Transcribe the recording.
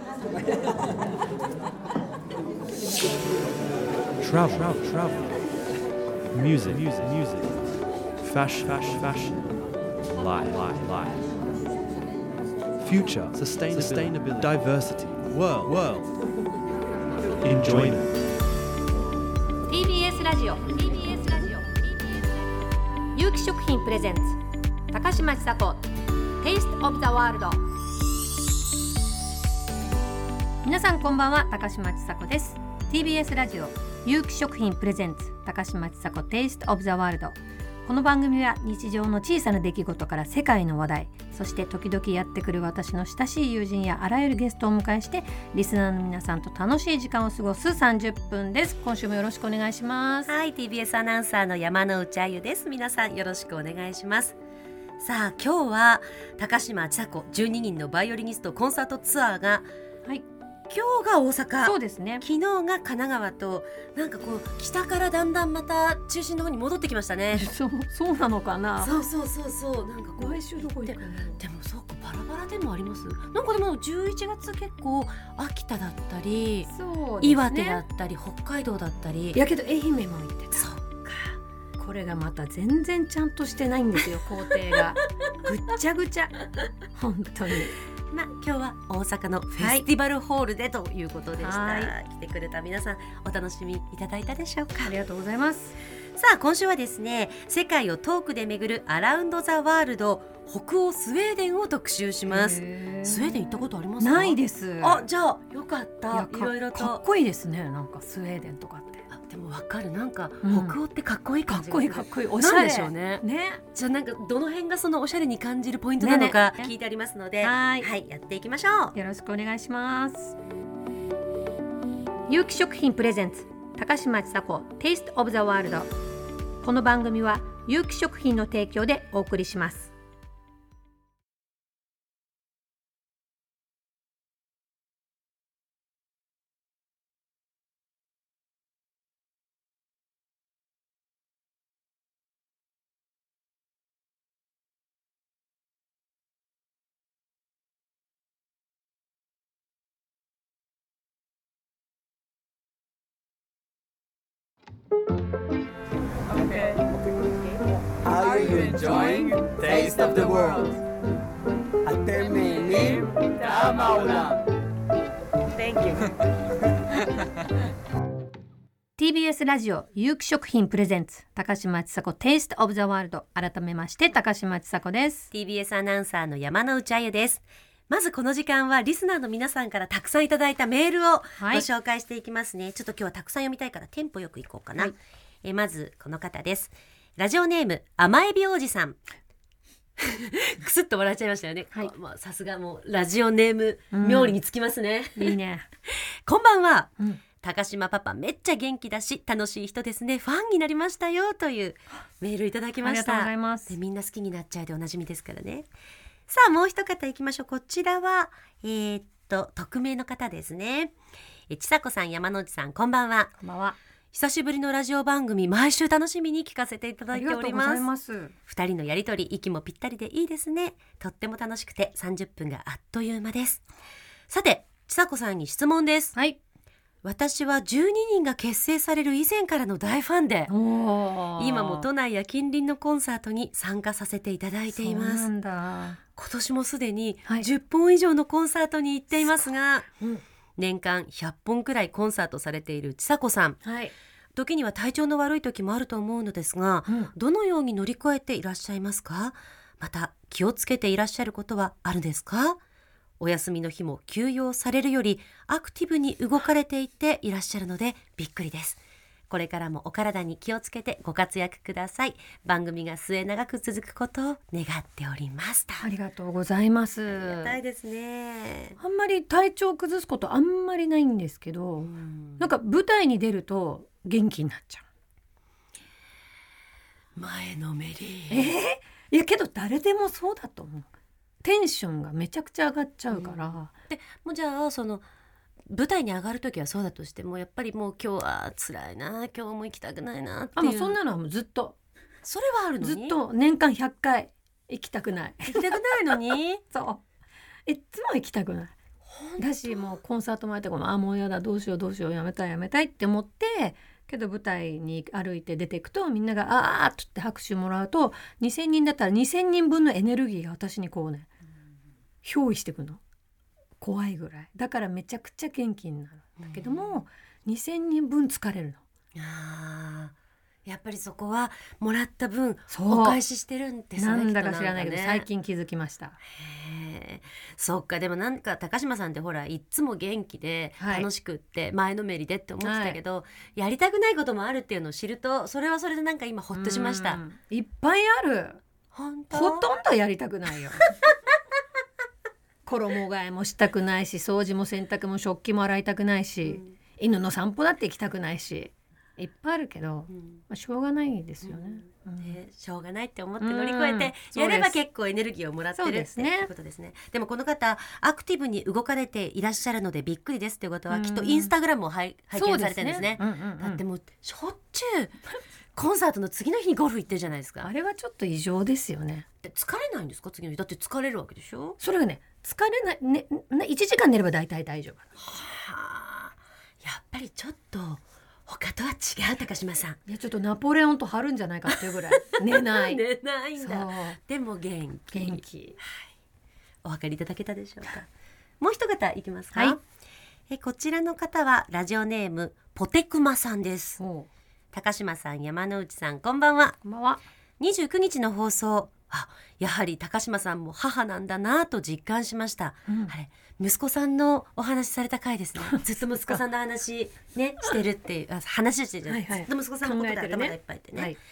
travel, travel, travel. Music, music, music. Fashion, fashion, fashion. Life, life, life. Future, sustainability, sustainability. diversity, world, world. Enjoyment, TBS ラジオ TBS ラジオ TBS 有機食品プレゼンツ高嶋ちさ子 Taste of the World 皆さんこんばんは高嶋ちさ子です TBS ラジオ有機食品プレゼンツ高嶋ちさ子 Taste of the World この番組は日常の小さな出来事から世界の話題そして時々やってくる私の親しい友人やあらゆるゲストをお迎えしてリスナーの皆さんと楽しい時間を過ごす30分です今週もよろしくお願いしますはい TBS アナウンサーの山之内あゆです皆さんよろしくお願いしますさあ今日は高嶋千佐子12人のバイオリニストコンサートツアーがはい今日が大阪そうですね昨日が神奈川となんかこう北からだんだんまた中心の方に戻ってきました ねそうそうなのかなそうそうそうそうなんかこう来週どこ行くのでもそうかバラバラでもありますなんかでも11月結構秋田だったり、そうですね岩手だったり北海道だったりいやけど愛媛も行ってたそうかこれがまた全然ちゃんとしてないんで すよ工程がぐっちゃぐちゃ本当にまあ今日は大阪のフェスティバルホールでということでした、は来てくれた皆さんお楽しみいただいたでしょうかありがとうございますさあ今週はですね世界をトークで巡るアラウンド・ザ・ワールド北欧スウェーデンを特集しますスウェーデン行ったことありますかないですあじゃあよかっいやたいかろいろかっとこいいですねなんかスウェーデンとかってあでもわかるなんかうん北欧ってかっこいいか感っじこいいがかすっるこいいおしゃなんれでしょうねねじゃあなんかどの辺がそのおしゃれに感じるポイントなのかねね聞いてありますので、は、はいいやっていきましょうよろしくお願いします有機食品プレゼンツ高嶋千佐子 Taste of the World この番組は有機食品の提供でお送りします How are you enjoying Taste of the World? אתם נהנים טעם העולם. TBS ラジオ有機食品プレゼンツ高嶋千佐子 Taste of the World 改めまして高嶋千佐子です TBS アナウンサーの山之内あゆですまずこの時間はリスナーの皆さんからたくさんいただいたメールをごい紹介していきますね、ちょっと今日はたくさん読みたいからテンポよくいこうかな、はいえまずこの方ですラジオネーム甘えび王子さ んくすっと笑っちゃいましたよね、はいあまあさすがもうラジオネーム妙利につきますね、いいね、こんばんはうん、高島パパめっちゃ元気だし楽しい人ですねファンになりましたよというメールいただきあまりしがとうございたますでみんな好きになっちゃうでおなじみですからねさあもう一方いきましょうこちらはえーっと匿名の方ですねえちさこさん山之内さんこんばんはこんばんは久しぶりのラジオ番組毎週楽しみに聞かせていただあいりてがおとうりございますます二人のやりとり息もぴったりでいいですねとっても楽しくて30分があっという間ですさてちさこさんに質問ですはい私は12人が結成される以前からの大ファンで今今も都内や近隣のコンサートに参加させていただいていまそうなすんだ今年もすでにはい10本以上のコンサートに行っていますが、ごいうん年間100本くらいコンサートされているちさ子さんはい、時には体調の悪い時もあると思うのですがうんどのように乗り越えていらっしゃいますかまた気をつけていらっしゃることはあるんですかお休みの日も休養されるよりアクティブに動かれていていらっしゃるのでびっくりですこれからもお体に気をつけてご活躍ください番組が末永く続くことを願っておりますとありがとうございます。たいですねあんまり体調崩すことあんまりないんですけど、なんか舞台に出ると元気になっちゃ前のめりう。いやけど誰でもそうだと思う。テンションがめちゃくちゃ上がっちゃうから、もうじゃあその舞台に上がる時はそうだとしてもやっぱりもう今日は辛いな今日も行きたくないなってあいうもうそんなのはもうずっとそれはあるのにずっと年間100回行きたくない。行きたくないのに そう。いっつも行きたくない。だしもうコンサート前とかもあもうやだどうしようどうしようやめたいやめたいって思ってけど舞台に歩いて出ていくとみんなが「あーっ」つって拍手もらうと2,000人だったら2,000人分のエネルギーが私にこうね憑依してくの怖いぐらいだからめちゃくちゃ元気になるんだけども、2,000人分疲れるの。あーやっぱりそこはもらった分そうお返ししてるんですねなんだか知らないけど、きっとんかね最近気づきました。へえそっかでもなんか高島さんってほらいっつも元気ではい楽しくって前のめりでって思ってたけど、やりたくないこともあるっていうのを知るとそれはそれでなんか今ほっとしましうたん。いっぱいある。本当ほとんどやりたくないよ。 衣替えもしたくないし掃除も洗濯も食器も洗いたくないし、犬の散歩だって行きたくないしいっぱいあるけど、うまんあ、しょうがないですよね。うんねしょうがないって思って乗り越えてうんやればそうです結構エネルギーをもらってるそうってですねってことですねでもこの方アクティブに動かれていらっしゃるのでびっくりですっていうことはうんきっとインスタグラムを拝拝見されてるんですねそうですねうんうんうんだってもうしょっちゅうコンサートの次の日にゴルフ行ってるじゃないですかあれはちょっと異常ですよね。で疲れないんですか次の日だって疲れるわけでしょそれがね疲れないねね1時間寝れば大体大丈夫。はあやっぱりちょっと他とは違う高島さんいやちょっとナポレオンと張るんじゃないかっていうぐらい寝な い。寝ないそんうだでも元気元 気。お分かりいただけたでしょう かもう一方いきますか、はいえこちらの方はラジオネームポテクマさんですそ高島さん山之内さんこんばんはう。こんばんは。 29日の放送あやはり高島さんも母なんだなぁと実感しました、うんあれ息子さんのお話しされた回 ですねずっと息子さんの話ねしてるっていうあ話してるじゃない、はいはいずっと息子さんのこと考でえてる頭ねがいっぱいでねはい。